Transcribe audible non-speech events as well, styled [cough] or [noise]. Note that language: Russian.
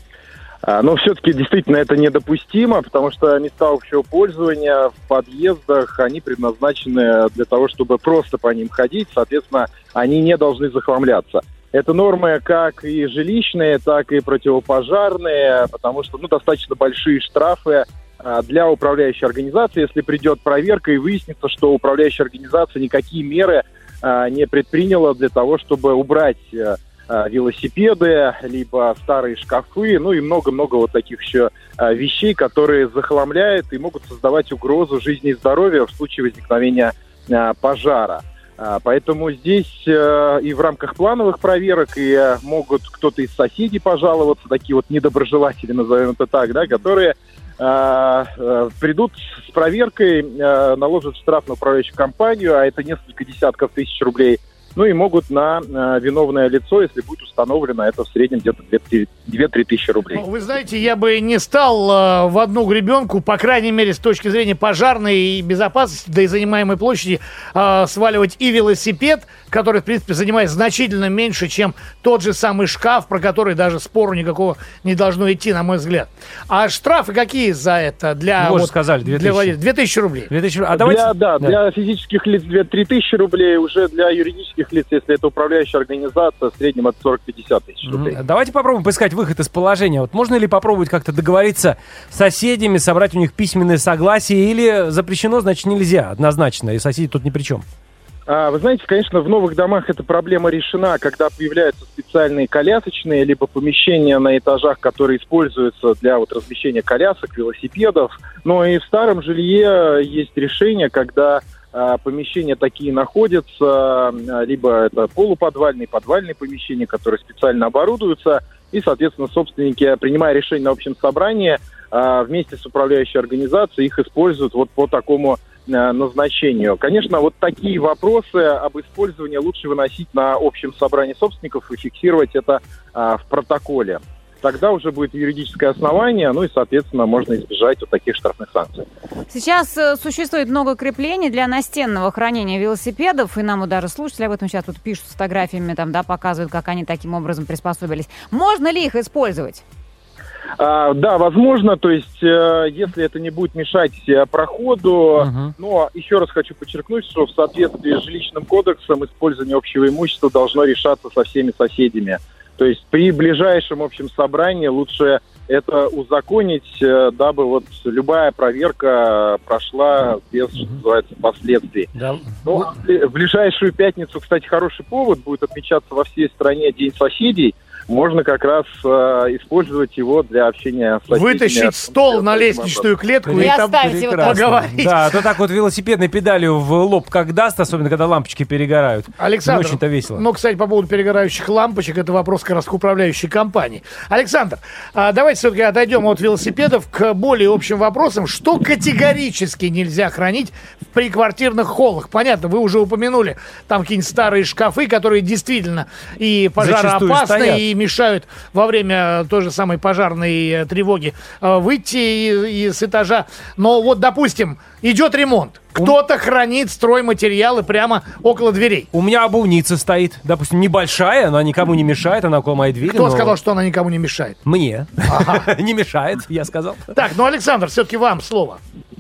А, Но все-таки действительно это недопустимо, потому что места общего пользования в подъездах, они предназначены для того, чтобы просто по ним ходить, соответственно, они не должны захламляться. Это нормы как и жилищные, так и противопожарные, потому что ну, достаточно большие штрафы а, для управляющей организации, если придет проверка и выяснится, что управляющая организация никакие меры а, не предприняла для того, чтобы убрать э, а, велосипеды, либо старые шкафы, ну и много-много вот таких еще вещей, которые захламляют и могут создавать угрозу жизни и здоровью в случае возникновения пожара. А, Поэтому здесь э, и в рамках плановых проверок и э, могут кто-то из соседей пожаловаться, такие вот недоброжелатели, назовем это так, да, которые э, э, придут с проверкой, наложат штраф на управляющую компанию, а это несколько десятков тысяч рублей, ну и могут на э, виновное лицо, если будет установлено это в среднем где-то 2-3 тысячи рублей. Ну, Вы знаете, я бы не стал э, в одну гребенку, по крайней мере, с точки зрения пожарной и безопасности, да и занимаемой площади, э, сваливать и велосипед, который, в принципе, занимает значительно меньше, чем тот же самый шкаф, про который даже спору никакого не должно идти, на мой взгляд. А штрафы какие за это? Для, Вы уже сказали, 2000. Для владельцев? 2000 рублей. 2000 А давайте... Для, да, для физических лиц 2-3 тысячи рублей, уже для юридических лиц, если это управляющая организация, в среднем от 40-50 тысяч рублей. Давайте попробуем поискать выход из положения. Вот можно ли попробовать как-то договориться с соседями, собрать у них письменное согласие, или запрещено, значит нельзя однозначно, и соседи тут ни при чем? А, Вы знаете, конечно, в новых домах эта проблема решена, когда появляются специальные колясочные, либо помещения на этажах, которые используются для вот размещения колясок, велосипедов. Но и в старом жилье есть решение, когда а, помещения такие находятся, а, либо это полуподвальные, подвальные помещения, которые специально оборудуются, и, соответственно, собственники, принимая решение на общем собрании, вместе с управляющей организацией их используют вот по такому назначению. Конечно, вот такие вопросы об использовании лучше выносить на общем собрании собственников и фиксировать это а, в протоколе. Тогда уже будет юридическое основание, ну и, соответственно, можно избежать вот таких штрафных санкций. Сейчас э, существует много креплений для настенного хранения велосипедов, и нам даже слушатели об этом сейчас тут пишут с фотографиями, там, да, показывают, как они таким образом приспособились. Можно ли их использовать? А, да, возможно, то есть, э, если это не будет мешать э, проходу, Мгм. но еще раз хочу подчеркнуть, что в соответствии с жилищным кодексом использование общего имущества должно решаться со всеми соседями. То есть при ближайшем общем собрании лучше это узаконить, э, дабы вот любая проверка прошла без, что называется, последствий. Да. А в ближайшую пятницу, кстати, хороший повод будет отмечаться во всей стране День соседей. Можно как раз э, использовать его для общения с. Вытащить стол на лестничную клетку и И там его поговорить. Да, а то так вот велосипедной педалью в лоб как даст, особенно когда лампочки перегорают. Александр, очень-то весело. ну, кстати, по поводу перегорающих лампочек, это вопрос как раз к управляющей компании. Александр, а давайте все-таки отойдем от велосипедов к более общим вопросам. Что категорически нельзя хранить в приквартирных холлах? Понятно, вы уже упомянули там какие-нибудь старые шкафы, которые действительно и пожароопасны, и мешают во время той же самой пожарной э, тревоги э, выйти и- и с этажа. Но вот, допустим, идет ремонт. Кто-то хранит стройматериалы прямо около дверей. У меня обувница стоит, допустим, небольшая, она никому не мешает, она около моей двери. Кто но сказал, что она никому не мешает? Мне. [laughs] Не мешает, я сказал. Так, ну, Александр, все-таки вам слово.